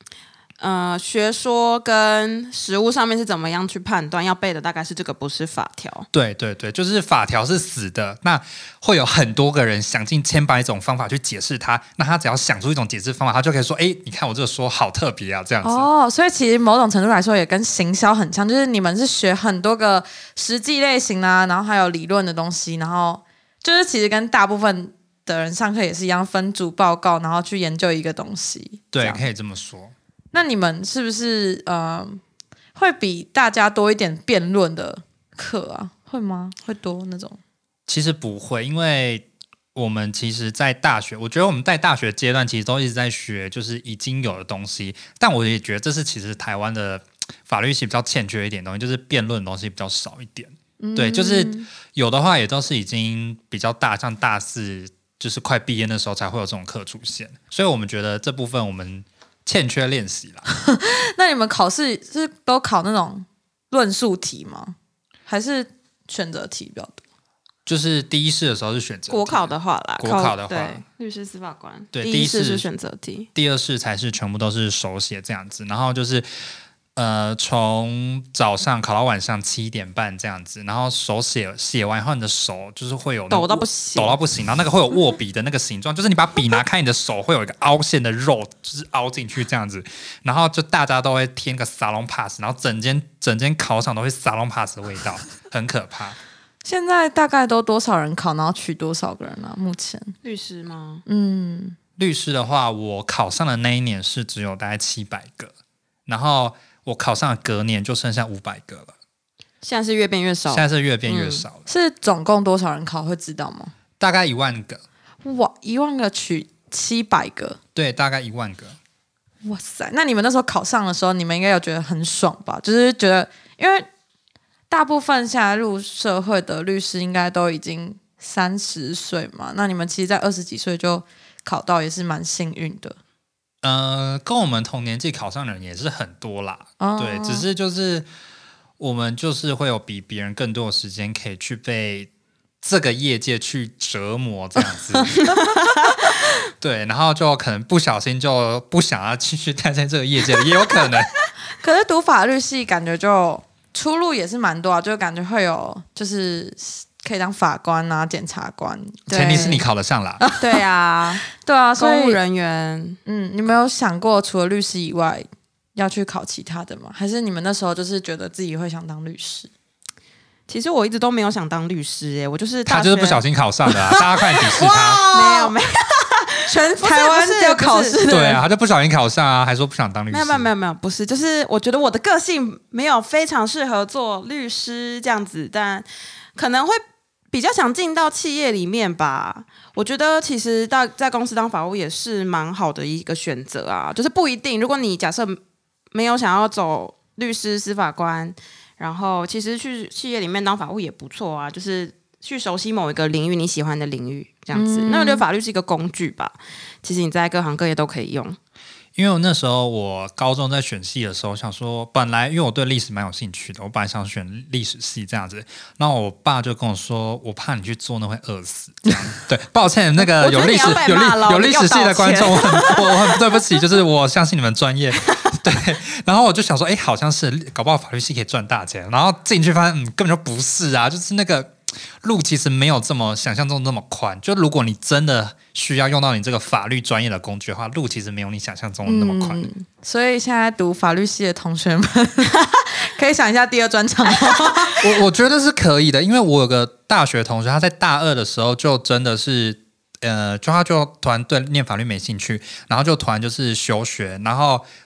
呃，学说跟实务上面是怎么样去判断，要背的大概是这个，不是法条。对对对，就是法条是死的，那会有很多个人想尽千百种方法去解释它，那他只要想出一种解释方法，他就可以说，哎，你看我这个说好特别啊，这样子。哦，所以其实某种程度来说也跟行销很像，就是你们是学很多个实际类型啦，然后还有理论的东西，然后就是其实跟大部分的人上课也是一样，分组报告，然后去研究一个东西。这对，样可以这么说。那你们是不是呃会比大家多一点辩论的课啊？会吗？会多那种？其实不会，因为我们其实，在大学，我觉得我们在大学阶段其实都一直在学，就是已经有的东西。但我也觉得这是其实台湾的法律系比较欠缺一点东西，就是辩论的东西比较少一点。嗯对，就是有的话也都是已经比较大，像大四就是快毕业的时候才会有这种课出现，所以我们觉得这部分我们欠缺练习啦。那你们考试是都考那种论述题吗？还是选择题比较多？就是第一试的时候是选择国题考，的话啦，国考的话对律师、司法官，对第第一一次次是选择题，第二试才是全部都是手写这样子，然后就是。呃，从早上考到晚上七点半这样子，然后手写写完以后，你的手就是会有那个抖到不行抖到不行，然后那个会有握笔的那个形状，就是你把笔拿开，你的手会有一个凹陷的肉，就是凹进去这样子，然后就大家都会贴个沙龙 pass，然后整间整间考场都会沙龙 pass 的味道，很可怕。现在大概都多少人考，然后取多少个人啊？目前，律师吗？嗯，律师的话，我考上的那一年是只有大概七百个，然后我考上的隔年就剩下五百个了，现在是越变越少现，在是越变越少了，是总共多少人考会知道吗？大概一万个，哇，一万个取七百个，对，大概一万个。哇塞！那你们那时候考上的时候，你们应该有觉得很爽吧？就是觉得，因为大部分现在入社会的律师应该都已经三十岁嘛，那你们其实，在二十几岁就考到，也是蛮幸运的。呃，跟我们同年纪考上的人也是很多啦，哦对，只是就是我们就是会有比别人更多的时间可以去被这个业界去折磨 这样子，对，然后就可能不小心就不想要继续待在这个业界了，也有可能。可是读法律系，感觉就出路也是蛮多啊，就感觉会有就是可以当法官啊、检察官。 对前提是你考得上啦。对啊，对啊，所公务以人员嗯，你们有想过除了律师以外要去考其他的吗？还是你们那时候就是觉得自己会想当律师？其实我一直都没有想当律师、欸，我就是大他就是学不小心考上的、啊，大家快点鄙 视他。没有没 有全台湾不是要考不是试的对人，啊，他就不小心考上啊，还说不想当律师。没有没有没有没有，不是，就是我觉得我的个性没有非常适合做律师这样子，但可能会比较想进到企业里面吧。我觉得其实到在公司当法务也是蛮好的一个选择啊，就是不一定，如果你假设没有想要走律师、司法官，然后其实去企业里面当法务也不错啊，就是去熟悉某一个领域你喜欢的领域这样子。那我觉得法律是一个工具吧，其实你在各行各业都可以用。因为我那时候我高中在选系的时候，想说本来因为我对历史蛮有兴趣的，我本来想选历史系这样子，然后我爸就跟我说，我怕你去做那会饿 死。这样对，抱歉，那个我觉有得历你要史被有骂咯历有历史系你要道的歉观众，我很我我很对不起，就是我相信你们专 业。对，然后我就想说，哎，好像是搞不好法律系可以赚大钱，然后进去发现，嗯，根本就不是啊，就是那个路其实没有这么想象中那么宽。就如果你真的需要用到你这个法律专业的工具的话，路其实没有你想象中的那么宽。所以现在读法律系的同学们， 可以想一下第二专场哦。我我觉得是可以的，因为我有个大学同学，他在大二的时候就真的是，呃，就他就突然对念法律没兴趣，然后就突然就是休学，然后